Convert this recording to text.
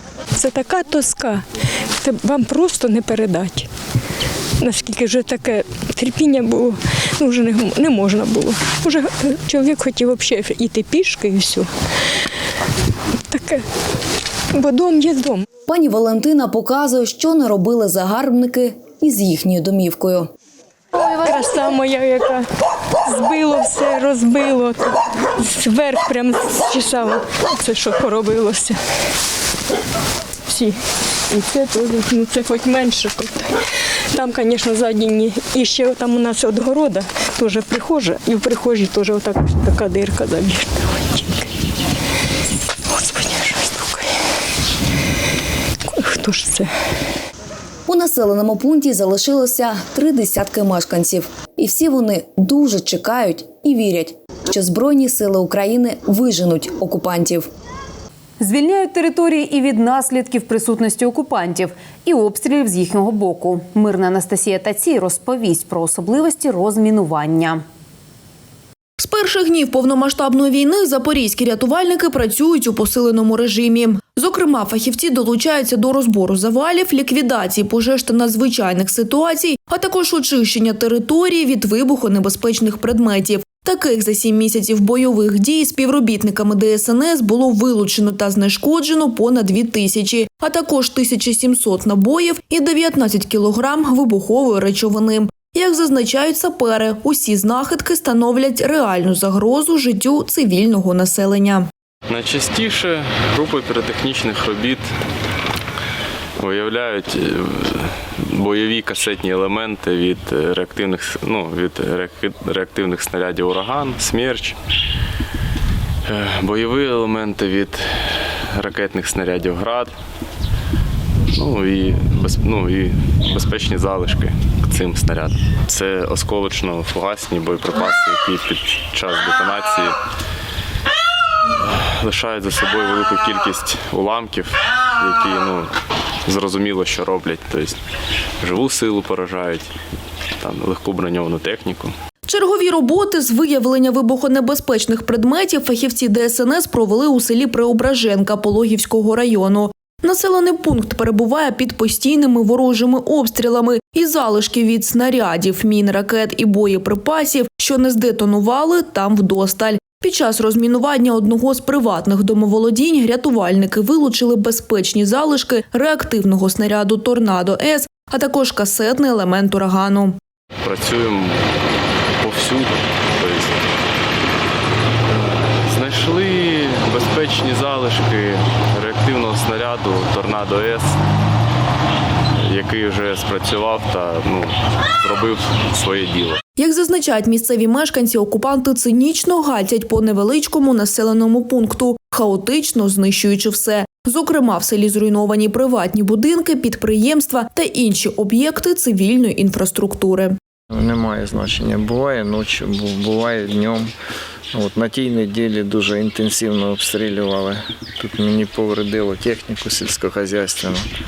Це така тоска. Це вам просто не передати. Наскільки вже таке терпіння було, ну вже не, не можна було. Уже чоловік хотів взагалі йти пішки і все. Таке. Бо дом є дом. Пані Валентина показує, що наробили загарбники із їхньою домівкою. Краса моя, яка збило все, розбило. Зверх прям зчесало. Це що поробилося. Всі. І це теж, ну це хоч менше. Там, звісно, ззаді ні. І ще там у нас от города, теж прихожа, і в прихожій теж отак, така дирка забігла. Тож це У населеному пункті залишилося три десятки мешканців, і всі вони дуже чекають і вірять, що Збройні сили України виженуть окупантів. Звільняють території і від наслідків присутності окупантів і обстрілів з їхнього боку. Мирна Анастасія Тацій розповість про особливості розмінування. Перших днів повномасштабної війни запорізькі рятувальники працюють у посиленому режимі. Зокрема, фахівці долучаються до розбору завалів, ліквідації пожеж та надзвичайних ситуацій, а також очищення території від вибухонебезпечних предметів. Таких за сім місяців бойових дій співробітниками ДСНС було вилучено та знешкоджено понад дві тисячі, а також 1700 набоїв і 19 кілограм вибухової речовини. Як зазначають сапери, усі знахідки становлять реальну загрозу життю цивільного населення. Найчастіше групи піротехнічних робіт виявляють е, бойові касетні елементи від е, реактивних, ну, від реактивних снарядів ураган, смерч, е, бойові елементи від ракетних снарядів град, ну і, ну, і безпечні залишки цим снарядам. Це осколочно-фугасні боєприпаси, які під час детонації лишають за собою велику кількість уламків, які ну, зрозуміло, що роблять. Тобто живу силу поражають, там, легку броньовану техніку. Чергові роботи з виявлення вибухонебезпечних предметів фахівці ДСНС провели у селі Преображенка Пологівського району. Населений пункт перебуває під постійними ворожими обстрілами і залишки від снарядів, мін, ракет і боєприпасів, що не здетонували, там вдосталь. Під час розмінування одного з приватних домоволодінь рятувальники вилучили безпечні залишки реактивного снаряду Торнадо С, а також касетний елемент урагану. Працюємо повсюду. Тобто, знайшли безпечні залишки реактивного снаряду Торнадо С, який вже спрацював та ну, зробив своє діло. Як зазначають місцеві мешканці, окупанти цинічно гатять по невеличкому населеному пункту, хаотично знищуючи все. Зокрема, в селі зруйновані приватні будинки, підприємства та інші об'єкти цивільної інфраструктури. Немає значення. Буває ночі, буває днем. От, на тій неділі дуже інтенсивно обстрілювали. Тут мені повредило техніку сільськохозяйственну,